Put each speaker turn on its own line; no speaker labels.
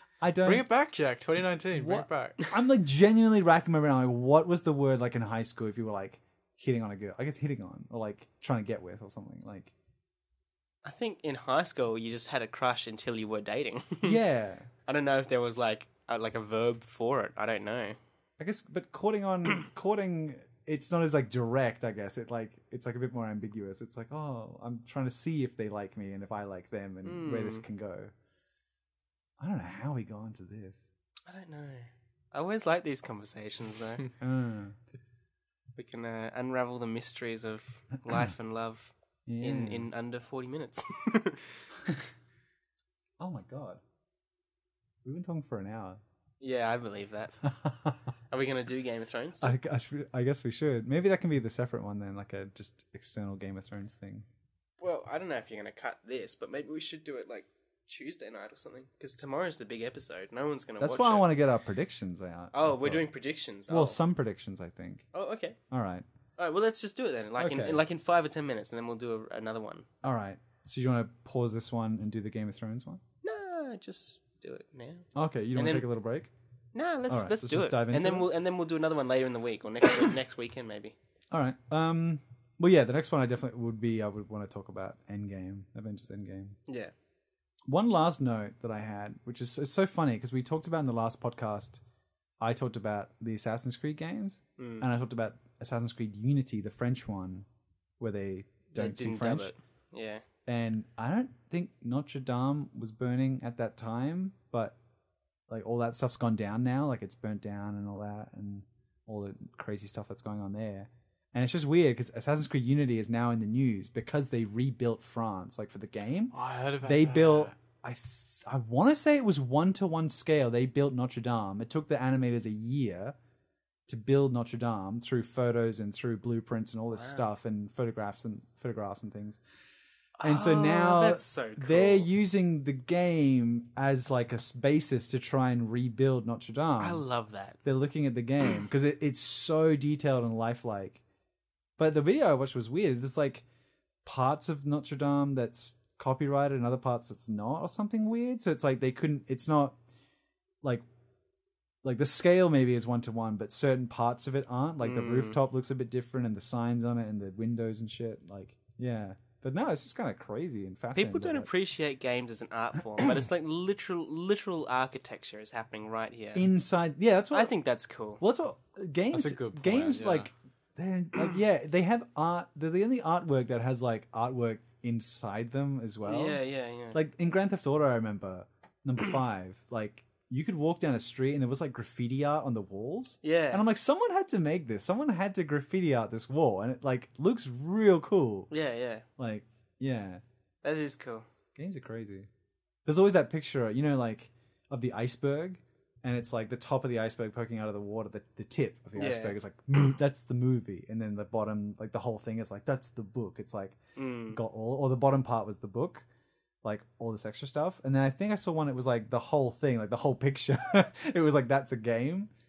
I don't.
Bring it back, Jack. 2019.
oh,
Bring it
What?
back.
I'm like genuinely racking my brain. Like, what was the word like in high school if you were like hitting on a girl? I guess hitting on or like trying to get with or something. Like,
I think in high school you just had a crush until you were dating.
yeah,
I don't know if there was like a, like a verb for it. I don't know.
I guess. But courting on courting, it's not as like direct. I guess it like it's like a bit more ambiguous. It's like, oh, I'm trying to see if they like me and if I like them and where this can go. I don't know how we got into this.
I don't know. I always like these conversations though.
Uh,
we can uh, unravel the mysteries of life and love in,
yeah.
in under 40 minutes.
oh my god, we've been talking for an hour.
yeah, I believe that. Are we going to do Game of Thrones?
I, I, should, I guess we should. Maybe that can be the separate one then, like a just external Game of Thrones thing.
well, I don't know if you're going to cut this, but maybe we should do it like Tuesday night or something because tomorrow's the big episode. No one's going to watch
That's why
it.
I want to get our predictions out.
Oh,
I
we're
thought.
doing predictions.
well,
oh.
some predictions, I think.
oh, okay.
All right,
All right, well, let's just do it then. Like in,
Okay.
in like in 5 or 10 minutes and then we'll do a, another one.
all right. So you want to pause this one and do the Game of Thrones one?
No, just do it now.
Okay, you
And
want to
then-
take a little break?
No, let's
All right, let's
let's, do
just
it.
dive
and
into
then
it.
we'll and then we'll do another one later in the week or next week, next weekend maybe.
All right. Um. Well, yeah, the next one I definitely would be. I would want to talk about Endgame, Avengers Endgame.
Yeah.
One last note that I had, which is it's so funny because we talked about in the last podcast, I talked about the Assassin's Creed games,
Mm.
and I talked about Assassin's Creed Unity, the French one, where they
They
don't speak
didn't
French.
dub it. Yeah.
And I don't think Notre Dame was burning at that time, but like all that stuff's gone down now, like it's burnt down and all that, and all the crazy stuff that's going on there. And it's just weird because Assassin's Creed Unity is now in the news because they rebuilt France, like for the game
Oh, I heard about
they
that.
built i th- i want to say it was one to one scale they built notre dame it took the animators a year to build notre dame through photos and through blueprints and all this stuff and photographs and photographs and things and so
Oh,
now
that's so
they're
cool.
using the game as like a s- basis to try and rebuild notre dame
I love that.
they're looking at the game because it, it's so detailed and lifelike. But the video I watched was weird. There's like parts of Notre Dame that's copyrighted and other parts that's not, or something weird. So it's like they couldn't. It's not like like the scale maybe is one to one, but certain parts of it aren't. Like the
Mm.
rooftop looks a bit different, and the signs on it, and the windows and shit. Like yeah, but no, it's just kind of crazy and fascinating.
People don't
that, like,
appreciate games as an art form, but it's like literal literal architecture is happening right here.
inside. Yeah, that's what
I think that's cool.
Well, it's all, games.
a good point,
games
yeah.
like they're like yeah, they have art. They're the only artwork that has like artwork inside them as well.
yeah, yeah, yeah.
Like in Grand Theft Auto, I remember number five. Like you could walk down a street and there was like graffiti art on the walls.
Yeah.
and I'm like, someone had to make this. Someone had to graffiti art this wall, and it like looks real cool.
yeah, yeah.
Like yeah,
That is cool.
Games are crazy. There's always that picture, you know, like of the iceberg, and it's like the top of the iceberg poking out of the water. The, the tip of the
Yeah.
iceberg is like "Mo- that's the movie, and then the bottom, like the whole thing is like that's the book. It's like
Mm.
got all, or the bottom part was the book, like all this extra stuff. And then I think I saw one. It was like the whole thing, like the whole picture. it was like that's a game,